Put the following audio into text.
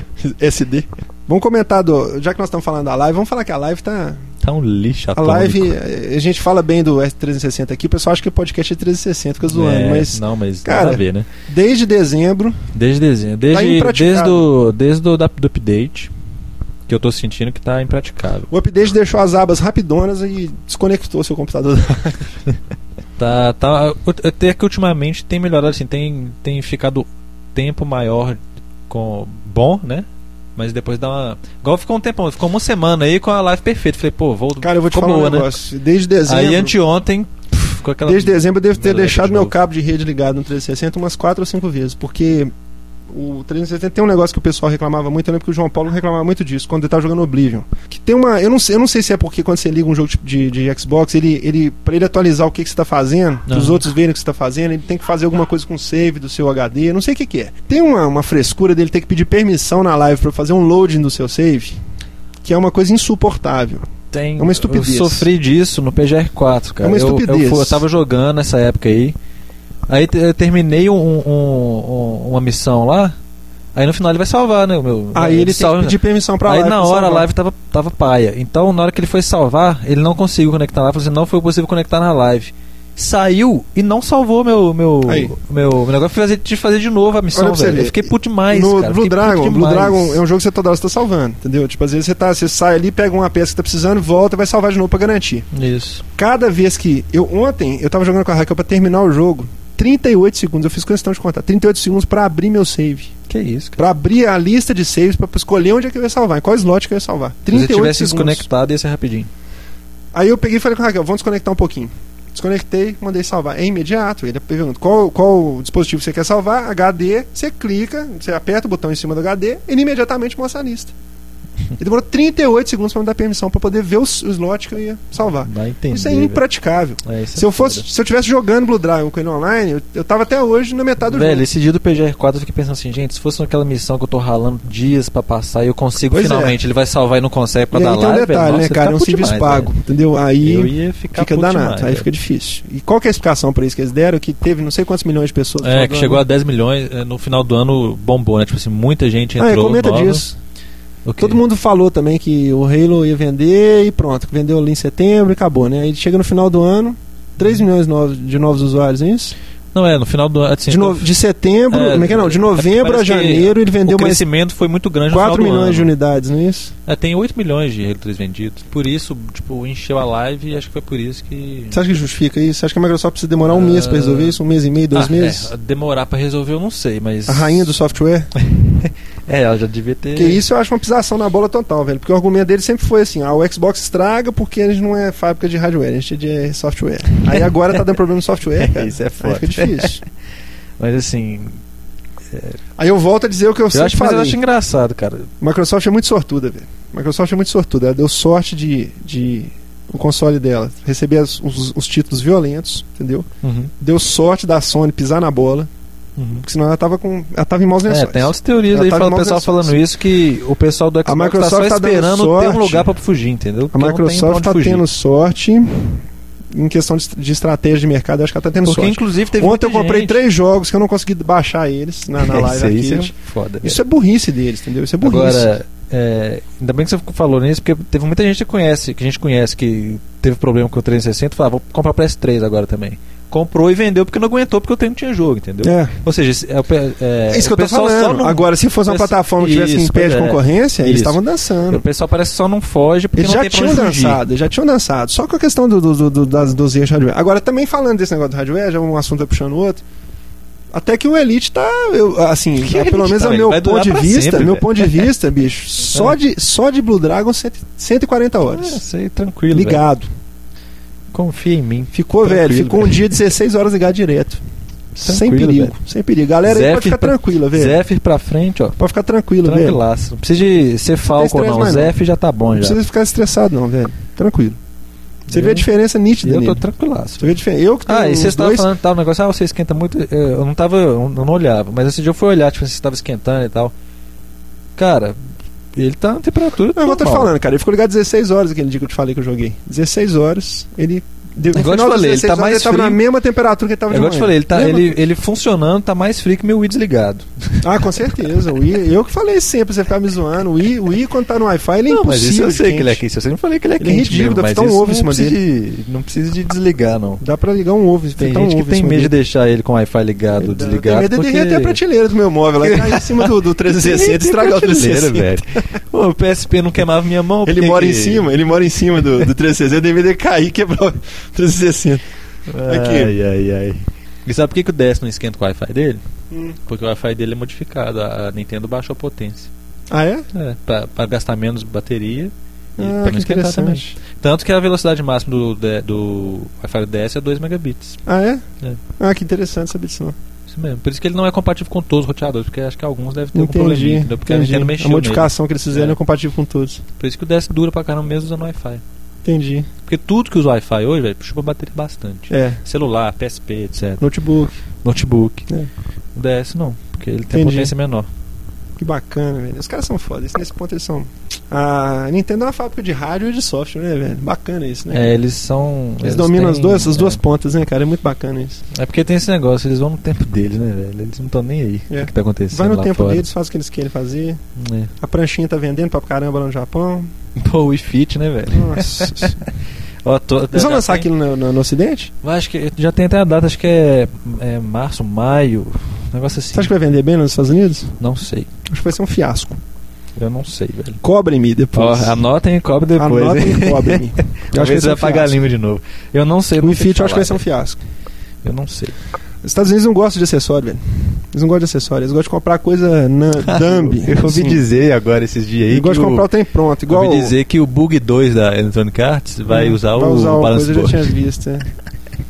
SD. Vamos comentar, do, já que nós estamos falando da live, vamos falar que a live tá. Tá um lixo A atômico. live, eh, a gente fala bem do S360 aqui, o pessoal acha que o podcast é 360, fica zoando, É, mas Não, mas cara, nada a ver, né? desde dezembro, Desde desenho. Desde, impraticável. desde, o, desde o da- do update, que eu tô sentindo que tá impraticável. o update deixou as abas rapidonas e desconectou seu computador. Tá, tá. Até que ultimamente tem melhorado, assim, tem, tem ficado tempo maior com bom, né? Mas depois dá uma. Igual ficou um tempão, ficou uma semana aí com a live perfeita. Falei, pô, vou. Cara, eu vou te Ficou falar boa, um né? negócio. Desde dezembro. aí é anteontem, pff, ficou aquela. Desde dezembro eu devo ter Meleca deixado de meu novo. cabo de rede ligado no 360 umas 4 ou 5 vezes, porque o 360 tem um negócio que o pessoal reclamava muito, eu lembro que o João Paulo reclamava muito disso quando ele tava jogando Oblivion. Que tem uma, eu não sei, eu não sei se é porque quando você liga um jogo de, de Xbox, ele ele para ele atualizar o que que você tá fazendo, para os Aham. outros verem o que você tá fazendo, ele tem que fazer alguma coisa com o save do seu HD, eu não sei o que que é. Tem uma, uma frescura dele ter que pedir permissão na live para fazer um loading do seu save, que é uma coisa insuportável. Tem, É uma estupidez. Eu sofri disso no PGR4, cara. É uma Eu- Eu, estupidez. fui- eu tava jogando nessa época aí. Aí te- eu terminei um- um- um- uma missão lá. Aí no final ele vai salvar, né? O meu, Aí ele, tem que salva- pedir permissão para aí live. na pra hora a salvar. live tava, tava paia. Então na hora que ele foi salvar, ele não conseguiu conectar lá. Falou assim, não foi possível conectar na live. Saiu e não salvou meu meu Aí. meu, meu negócio. Fui fazer, tive que fazer de novo a Olha missão, pra você velho. ver. Eu fiquei puto demais, no cara. Blue Fiquei puto Dragon, Blue demais. Dragon é um jogo que você toda hora você tá salvando, entendeu? Tipo, às vezes você, tá, você sai ali, pega uma peça que tá precisando, volta e vai salvar de novo pra garantir. Isso. Cada vez que. Eu ontem, eu tava jogando com a Raquel pra terminar o jogo, 38 segundos, eu fiz questão de contar, 38 segundos pra abrir meu save. Que isso, cara. Pra abrir a lista de saves, pra escolher onde é que eu ia salvar, em qual slot que eu ia salvar. Se você 38 tivesse segundos. desconectado, ia ser rapidinho. Aí eu peguei e falei com a Raquel, vamos desconectar um pouquinho. Desconectei, mandei salvar. É imediato. Ele pergunta qual, qual dispositivo você quer salvar, HD, você clica, você aperta o botão em cima do HD, ele imediatamente mostra a lista. E demorou 38 segundos pra me dar permissão pra poder ver os, os lotes que eu ia salvar. Vai entender. Isso é velho. impraticável. É, isso é Se eu fosse, foda. se eu tivesse jogando Blue Dragon com ele online, eu, eu tava até hoje na metade do Velho, jogo. esse dia do PGR4 eu fiquei pensando assim, gente, se fosse aquela missão que eu tô ralando dias pra passar e eu consigo Pois é. finalmente, ele vai salvar e não consegue pra E dar aí tem um live, velho. detalhe, Nossa, né, ele cara? tá É um puto serviço demais, pago, entendeu? Aí velho. Eu ia ficar fica puto danado, demais, é. aí velho. fica difícil. E qual que é a explicação pra isso que eles deram? Que teve não sei quantas milhões de pessoas. É, jogando. que chegou a 10 milhões, é, no final do ano bombou, né? Tipo assim, muita gente Ah, entrou e comenta nova. disso. O quê? Todo mundo falou também que o Halo ia vender e pronto, vendeu ali em setembro e acabou, né? Aí chega no final do ano, 3 milhões novos- de novos usuários, é isso? Não, é, no final do ano... Assim, De, no- de setembro, É, como é que é não? De é, novembro a parece que janeiro ele vendeu o mais crescimento foi muito grande no 4 final do milhões de ano. unidades, não é isso? É, tem 8 milhões de Halo 3 vendidos. Por isso, tipo, encheu a live e acho que foi por isso que... Você acha que justifica isso? Você acha que a Microsoft precisa demorar um mês pra resolver isso? Um mês e meio, dois Ah, meses? é, demorar pra resolver eu não sei, mas... A rainha do software? É, ela já devia ter... Porque isso eu acho uma pisação na bola total, velho. Porque o argumento dele sempre foi assim: ah, o Xbox estraga porque a gente não é fábrica de hardware, a gente é de software. Aí agora tá dando problema no software, cara. Isso é foda. Aí fica difícil. Mas assim, Aí eu volto a dizer o que eu, eu sempre acho, mas falei. eu acho engraçado, cara. Microsoft é muito sortuda, velho. Microsoft é muito sortuda. Ela deu sorte de, de o console dela receber as- os, os títulos violentos, entendeu? Uhum, Deu sorte da Sony pisar na bola, porque senão ela tava com, ela tava em maus É, lençóis. tem altas teorias Ela aí, tá fala, em o maus pessoal lençóis. falando isso, que o pessoal do Xbox tá só Microsoft tá dando esperando ter um sorte. lugar pra fugir, entendeu? a Porque não tem pra Microsoft onde tá fugir. tendo sorte em questão de, de estratégia de mercado, eu acho que ela tá tendo Porque sorte. inclusive teve Ontem eu muita comprei gente. três jogos que eu não consegui baixar eles na, na live isso, aí, isso é aqui. foda. Isso é burrice deles, entendeu? Isso é burrice. Agora, é, ainda bem que você falou nisso, porque teve muita gente que conhece, que a gente conhece que teve problema com o 360, falava, "Ah, vou comprar o PS3 agora também. Comprou e vendeu porque não aguentou, porque o tempo tinha jogo, entendeu? é. Ou seja, esse- é, o pe- é, É isso que o eu tô pessoal Só falando. não, Agora, se fosse uma Esse- plataforma que tivesse em isso, pé de pois é. concorrência, eles Isso. estavam o dançando. pessoal parece que só não foge porque Eles não já tem pra onde tinham fugir. dançado, já tinham dançado. Só com a questão do, do, do- do- das dos erros de hardware. Agora, também falando desse negócio do hardware, já um assunto vai puxando o outro. Até que o Elite tá. eu, assim, Que ah, pelo Elite, menos tá, a velho? meu Vai durar ponto de pra vista, sempre, meu velho. ponto de vista, bicho, só, É. de, só de Blue Dragon cento- 140 É, horas. isso aí, tranquilo. velho. ligado. Confia em mim. Ficou, Tranquilo, velho. Ficou um velho. dia 16 horas ligado direto. sem Tranquilo, perigo. velho. Sem perigo. Galera, aí Zé pode ficar fica- tranquila, velho. Zephyr pra frente, ó. Pode ficar tranquilo, velho. Não Tranquilaço. Não precisa de ser falco ou estresse não. mais, não. Zephyr já tá bom já. precisa ficar estressado, não, velho. Tranquilo. Você Eu- vê a diferença nítida Eu nele. tô tranquilaço. Você vê a diferença. Eu que tenho Ah, e vocês os estavam dois... falando tal negócio, ah, você esquenta muito. eh, Eu não tava, eu não olhava, mas esse dia eu fui olhar, tipo, vocês estavam esquentando e tal. Cara, ele tá na temperatura. Não, eu tô te normal. falando, cara. Ele ficou ligado 16 horas aquele dia que eu te falei que eu joguei. 16 horas, ele... Deu, no Igual eu te final das falei, ele 16 tá horas, mais ele tava na frio. mesma temperatura que ele tava É de igual eu te manhã. falei, ele, tá, Mesma- ele, ele funcionando tá mais frio que meu Wii desligado. Ah, com certeza. O I, eu que falei sempre, você ficar me zoando. O I, o I quando tá no Wi-Fi, ele é impossível. de quente. quente. Eu sempre falei que ele é Ele é ridículo, dá pra ficar um ovo em não cima precisa de- não precisa de desligar, não. Dá pra ligar um ovo. Tem fritar um gente que ovo em tem cima medo de dele. deixar ele com o Wi-Fi ligado, Eu tenho Tá desligado. medo de porque... derreter a prateleira do meu móvel. Ela cai em cima do, do 360 e estragar o 360. velho. Ô, O PSP não queimava minha mão. Ele porque mora que- em cima, ele mora em cima do, do 360. Eu deveria cair e quebrar o 360. Aqui. É. Ai, ai, ai. E sabe por que, que o DS não esquenta com o Wi-Fi dele? Hum. Porque o Wi-Fi dele é modificado. A a Nintendo baixou a potência. Ah, é? É, pra, pra gastar menos bateria e Ah, pra que não esquentar também. interessante. Tanto que a velocidade máxima do, de- do Wi-Fi do DS é 2 megabits. Ah, é? É. Ah, que interessante saber disso. não. Isso mesmo. Por isso que ele não é compatível com todos os roteadores, porque acho que alguns devem ter algum Entendi. probleminha, entendeu? Porque entendi. a Nintendo mexeu A modificação que eles fizeram É. é compatível com todos. nele. Por isso que o DS dura pra caramba mesmo usando Wi-Fi. Entendi. Porque tudo que usa Wi-Fi hoje, velho, chupa bateria bastante. É. Celular, PSP, etc. Notebook. Notebook. É. O DS não, porque ele tem Entendi. potência menor. Que bacana, velho. Os caras são foda. Esse- Nesse ponto eles são. A Nintendo é uma fábrica de rádio e de software, né, velho? Bacana isso, né? É, eles são. Eles, dominam têm- as, duas, as é. duas pontas, né, cara? É muito bacana isso. É porque tem esse negócio, eles vão no tempo deles, né, velho? Eles não estão nem aí. É. O que, que tá acontecendo? Vai no lá tempo fora. deles, faz o que eles querem fazer. É. A pranchinha tá vendendo pra caramba lá no Japão. Pô, o Wii Fit, né, velho? Nossa. senhora. Ó, tô- Hum. Eles vão já lançar tem- aquilo no, no- no Ocidente? Eu Acho que já tem até a data, acho que é, é março, maio, um negócio assim. Você acha que vai vender bem nos Estados Unidos? Não sei, Acho que vai ser um fiasco. eu não sei, velho. Cobrem-me Ó, depois. anotem e cobre depois. Anotem hein? e cobrem-me. Eu acho que Talvez vai vai ser um pagar a fiasco. língua de novo. Eu não sei. O não Mi sei Fit eu acho que vai um ser um falar, fiasco. velho. Eu não sei. Os Estados Unidos não gostam de acessório, velho. Eles não gostam de acessório. Eles gostam de comprar coisa na dumb. Ah, Eu ouvi assim. dizer agora esses dias aí. Eles gostam de que o- comprar o trem pronto. eu Igual Hum, ouvi dizer que o Bug 2 da Electronic Arts vai usar o Vai usar Balance coisa que eu já Board. tinha visto. é.